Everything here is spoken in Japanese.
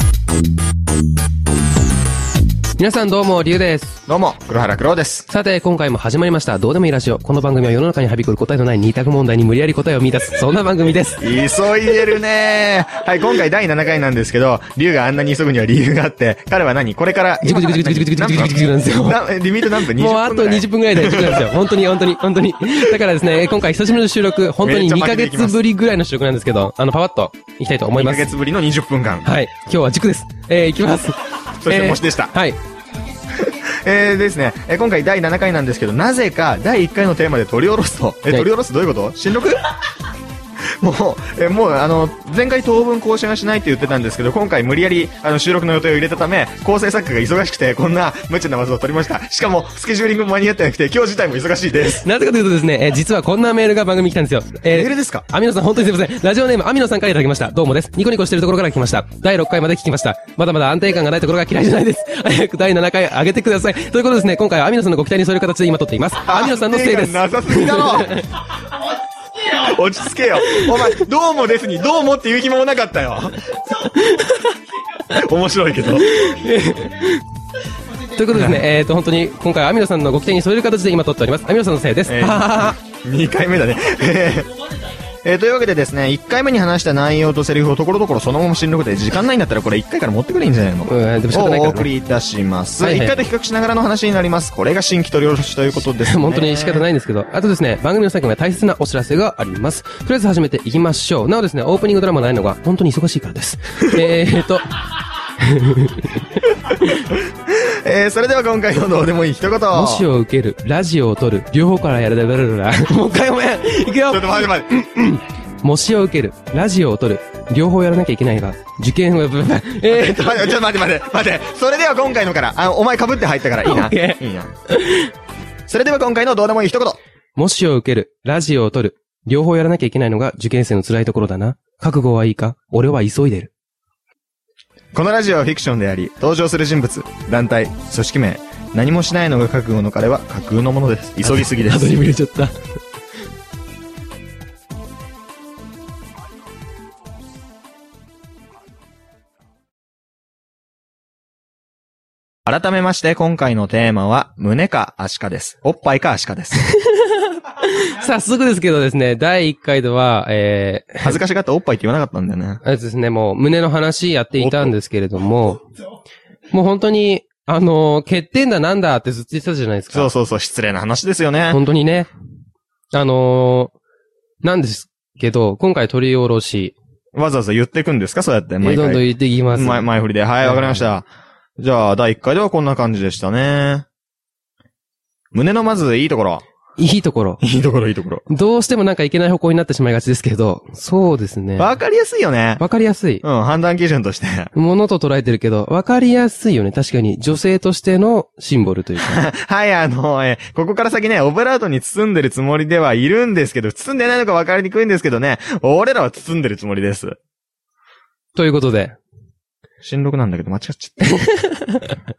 皆さんどうも、りゅうです。どうも、黒原黒です。さて、今回も始まりました。どうでもいいラジオ。この番組は世の中にはびこる答えのない二択問題に無理やり答えを見出す。そんな番組です。急いでるねはい、今回第7回なんですけど、龍があんなに急ぐには理由があって、彼は何これから、ジクジクジクジクジクジクジクジクなんですよ何分なリミット何分 ?20 分もうあとぐらい20分ぐらいで時間ですよ。本当に、本当に、本当に。だからですね、今回久しぶりの収録、本当に2ヶ月ぶりぐらいの収録なんですけど、あの、パパッといきたいと思いま2ヶす。月ぶりの20分間。はい。今日は塾です。えー、いきます。そして模試でしたえーはい。えーですね、えー今回第7回なんですけど、なぜか第1回のテーマで取り下ろすと。えー、はい取り下ろすどういうこと新録 もう、えーもう、あの、前回当分更新はしないって言ってたんですけど、今回無理やり、あの、収録の予定を入れたため、構成作家が忙しくて、こんな無茶な技を取りました。しかも、スケジューリングも間に合ってなくて、今日自体も忙しいです。なぜかというとですね、えー実はこんなメールが番組に来たんですよ。えーメールですかアミノさん、本当にすいません。ラジオネーム、アミノさんからいただきました。どうもです。ニコニコしてるところから来ました。第6回まで聞きました。まだまだ安定感がないところが嫌いじゃないです。 早く第7回上げてください。ということでですね、今回はアミノさんのご期待に添える形で今撮っています。アミノさんのせいです。なさすぎだろ落ち着けよ。お前、どうもですに、どうもって言う暇もなかったよ。面白いけど。ということですね、えっと、本当に今回はアミノさんのご期待に添える形で今撮っております。アミノさんのせいです。えははは2回目だね。 えーえーというわけでですね、1回目に話した内容とセリフをところどころそのまま新録で、時間ないんだったらこれ1回から持ってくれいいんじゃないのうんでも仕方ないからねをお送りいたします。はいはい1回と比較しながらの話になります。これが新規取り下ろしということです、はね。 本当に仕方ないんですけど、あとですね、番組の最後には大切なお知らせがあります。とりあえず始めていきましょう。なおですね、オープニングドラマないのが本当に忙しいから です。えーっと、えーそれでは今回のどうでもいい一言。もしを受ける、ラジオを撮る、両方からやるだだだだ だ。もう一回ごめん。いくちょっよ。と待って待って。もしを受ける、ラジオを撮る、両方やらなきゃいけないが、受験は、えーっと、待って、ちょっと待って待って、待って。それでは今回のから、あお前被って入ったから、いいな。オッケーいいな。それでは今回のどうでもいい一言。 もしを受ける、ラジオを撮る、両方やらなきゃいけないのが受験生の辛いところだな。覚悟はいいか俺は急いでる。このラジオはフィクションであり、登場する人物、団体、組織名、何もしないのが覚悟の彼は架空のものです。急ぎすぎ で アドすリ。ブ入れちゃった。改めまして、今回のテーマは、胸か足かです。おっぱいか足か です。早速ですけどですね、第1回では、えー、恥ずかしがっておっぱいって言わなかったんだよね。あれですね、もう胸の話やっていたんですけれども、もう本当に、あのー欠点だなんだってずっと言ってたじゃないですか。そうそうそう、失礼な話ですよね。本当にね。あのーなんですけど、今回取り下ろし、わざわざ言ってくんですかそうやって、どん毎どん回。言っていきます。前、前振りで。はい、わかりました。じゃあ、第1回ではこんな感じでしたね。胸のまずいいところ。いいところ。 いいところ、いいところ。どうしてもなんかいけない方向になってしまいがちですけど、そうですね。わわかりやすいよね。かりやすい。うん、判断基準として。ものと捉えてるけど、わかりやすいよね。確かに、女性としてのシンボルという か。はい、あの、えー、ここから先ね、オブラートに包んでるつもりではいるんですけど、包んでないのかわかりにくいんですけどね、俺らは包んでるつもりです。ということで。新録なんだけど間違っちゃった。